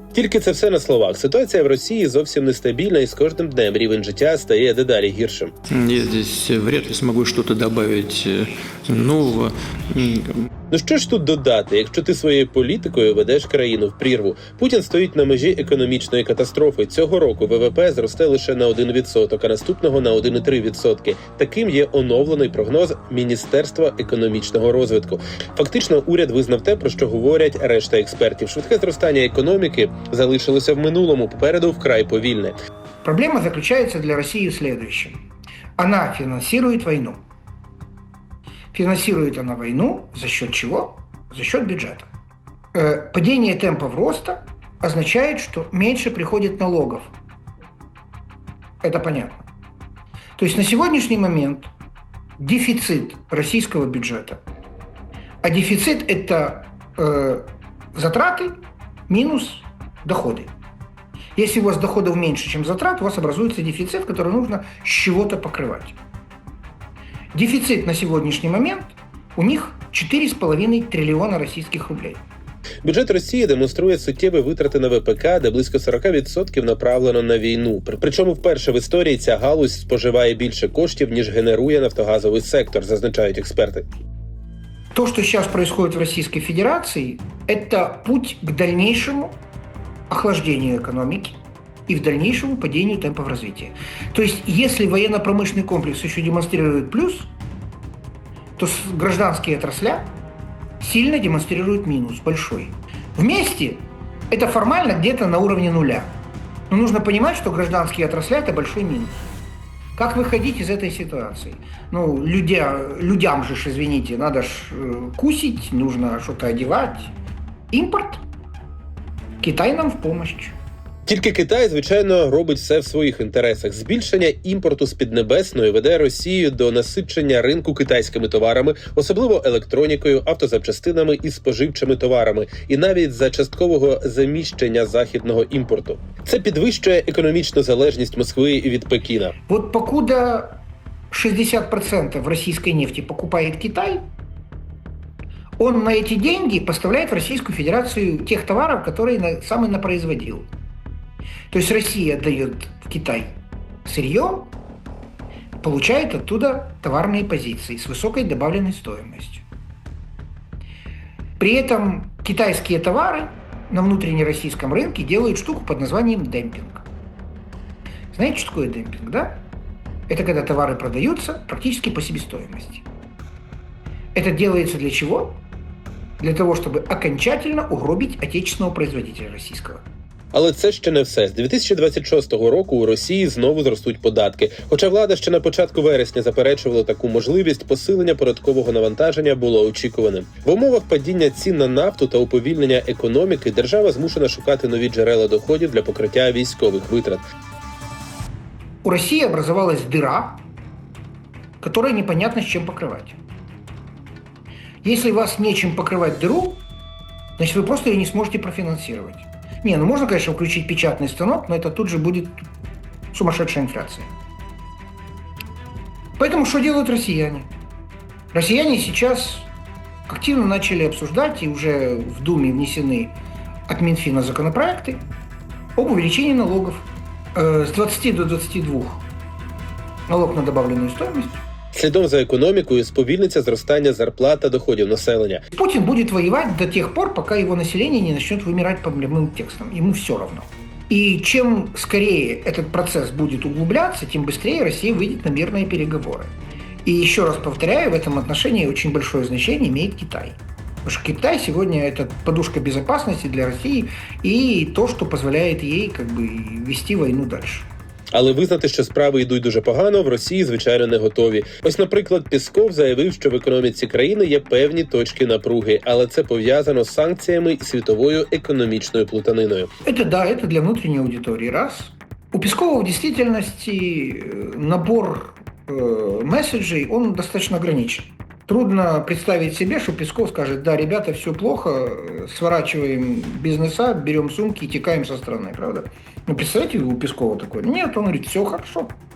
Тільки це все на словах. Ситуація в Росії зовсім нестабільна, і з кожним днем рівень життя стає дедалі гіршим. Я здесь вряд ли смогу щось додати э, нового. Ну що ж тут додати, якщо ти своєю політикою ведеш країну в прірву? Путін стоїть на межі економічної катастрофи. Цього року ВВП зросте лише на 1%, а наступного на 1,3%. Таким є оновлений прогноз Міністерства економічного розвитку. Фактично, уряд визнав те, про що говорять решта експертів. Швидке зростання економіки залишилося в минулому. Попереду вкрай повільне. Проблема заключается для России в следующем. Она финансирует войну. Финансирует она войну за счет чего? За счет бюджета. Э, Падение темпов роста означает, что меньше приходит налогов. Это понятно. То есть на сегодняшний момент дефицит российского бюджета. А дефицит – это э, затраты минус доходы. Если у вас доходов меньше, чем затрат, у вас образуется дефицит, который нужно с чего-то покрывать. Дефицит на сегодняшний момент у них 4,5 триллиона российских рублей. Бюджет Росії демонструє суттєві витрати на ВПК, де близько 40% направлено на війну. При- Причому вперше в історії ця галузь споживає більше коштів ніж генерує нафтогазовий сектор, зазначають експерти. То, что сейчас происходит в Российской Федерации, это путь к дальнейшему охлаждению экономики и в дальнейшему падению темпов развития. То есть, если военно-промышленный комплекс еще демонстрирует плюс, то гражданские отрасля сильно демонстрируют минус, большой. Вместе это формально где-то на уровне нуля. Но нужно понимать, что гражданские отрасля – это большой минус. Как выходить из этой ситуации? Ну, людя, людям же, извините, надо ж э, кусить, нужно что-то одевать. Импорт. Китай нам в помощь. Тільки Китай, звичайно, робить все в своїх інтересах. Збільшення імпорту з Піднебесної веде Росію до насичення ринку китайськими товарами, особливо електронікою, автозапчастинами і споживчими товарами, і навіть за часткового заміщення західного імпорту. Це підвищує економічну залежність Москви від Пекіна. Вот покуда 60% российской нефти покупает Китай, он на эти деньги поставляет в Российскую Федерацию тех товаров, которые сам и напроизводил. То есть Россия дает в Китай сырье, получает оттуда товарные позиции с высокой добавленной стоимостью. При этом китайские товары на внутреннероссийском рынке делают штуку под названием демпинг. Знаете, что такое демпинг, да? Это когда товары продаются практически по себестоимости. Это делается для чего? Для того, чтобы окончательно угробить отечественного производителя российского. Але це ще не все. З 2026 року у Росії знову зростуть податки. Хоча влада ще на початку вересня заперечувала таку можливість, посилення податкового навантаження було очікуваним. В умовах падіння цін на нафту та уповільнення економіки держава змушена шукати нові джерела доходів для покриття військових витрат. У Росії образовалась дыра, которая непонятно с чем покрывать. Если вас нечем покрывать дыру, значит вы просто ее не сможете профинансировать. Не, ну можно, конечно, включить печатный станок, но это тут же будет сумасшедшая инфляция. Поэтому что делают россияне? Россияне сейчас активно начали обсуждать, и уже в Думе внесены от Минфина законопроекты об увеличении налогов э, с 20 до 22 налог на добавленную стоимость. Слідом за економікою сповільниться зростання зарплат та доходів населення. Путін буде воювати до тих пор, поки його населення не почне вимирати по прямим текстам. Йому все одно. И чем скорее этот процесс будет углубляться, тем быстрее Россия выйдет на мирные переговоры. И еще раз повторяю, в этом отношении очень большое значение имеет Китай. Потому что Китай сегодня это подушка безопасности для России и то, что позволяет ей как бы вести войну дальше. Але визнати, що справи йдуть дуже погано, в Росії звичайно не готові. Ось, наприклад, Пісков заявив, що в економіці країни є певні точки напруги, але це пов'язано з санкціями і світовою економічною плутаниною. Це, да, це для внутрішньої аудиторії. Раз у Піскова в дійсності э, набор э, меседжей он достаточно ограничен. Трудно представить себе, что Песков скажет, да, ребята, все плохо, э, сворачиваем бизнеса, берем сумки и текаем со страны, правда? Ну, представляете, у Пескова такое? Нет, он говорит, все хорошо.